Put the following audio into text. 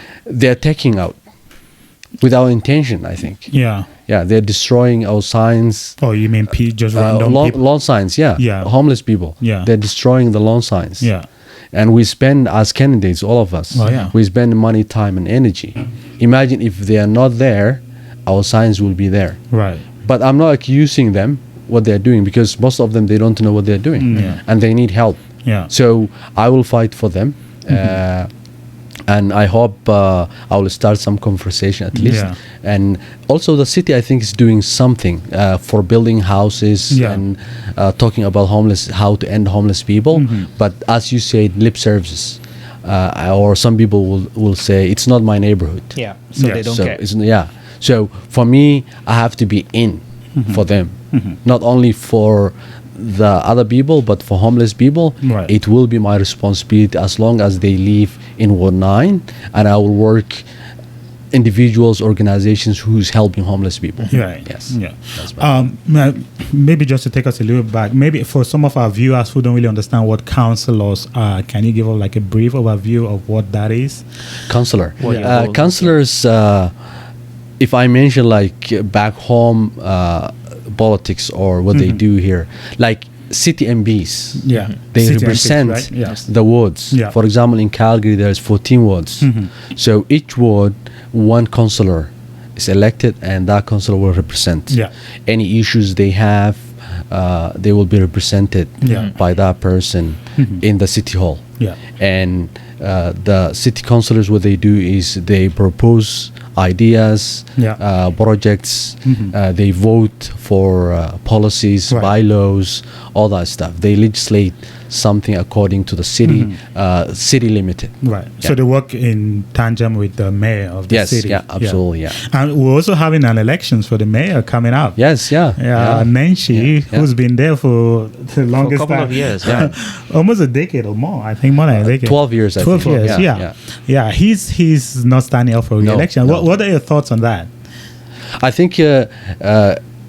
They're taking out without intention, I think. Yeah. Yeah, they're destroying our signs. Oh, you mean P just Uh, random lawn, people? lawn signs, yeah. Yeah. Homeless people. Yeah. They're destroying the lawn signs yeah. and we spend as candidates all of us Oh, yeah. we spend money time and energy imagine if they are not there our signs will be there Right. but i'm not accusing them what they're doing because most of them they don't know what they're doing Mm. yeah. and they need help Yeah. Mm-hmm. so i will fight for them uh, and i hope uh, i will start some conversation at least Yeah. and also the city i think is doing something uh, for building houses Yeah. and uh, talking about homeless how to end homeless people Mm-hmm. but as you said lip services uh, or some people will, will say it's not my neighborhood Yeah. So Yeah. they don't so care. it's, yeah so for me i have to be in for them not only for the other people but for homeless people Right. it will be my responsibility as long as they live in ward 9 and i will work individuals organizations who's helping homeless people Right. yes Yeah. That's my- Um, ma- maybe just to take us a little back, maybe for some of our viewers who don't really understand what counselors are, can you give us like a brief overview of what that is? counselor What your uh, goals are. counselors uh, if i mention like uh, back home uh, politics or what they do here like city mbs Mm-hmm. Yeah. they City MPs, represent right? Yeah. the wards. Yeah. Mm-hmm. For example, in Calgary, there's 14 wards. So each ward, one councillor is elected, and that councillor will represent Yeah. any issues they have. Uh, they will be represented Yeah. Mm-hmm. by that person in the city hall. Yeah. And uh, the city councillors, what they do is they propose ideas, Yeah. Mm-hmm. uh, projects. Uh, they vote for uh, policies, Right. bylaws, all that stuff. They legislate something according to the city uh, city limited. Mm-hmm. Right. Yeah. So they work in tandem with the mayor of the Yes, city. yeah, absolutely, yeah. And we're also having an elections for the mayor coming up. Yes, yeah, Yeah, Nenshi, yeah. who's been there for the For a longest couple time. of years. Yeah. Yeah. almost a decade or more. I think more than a decade. 12 years, I Twelve think. years. Yeah, Yeah, yeah. yeah. He's he's not standing up for No, re-election. What, no. what are your thoughts on that? I think uh, uh,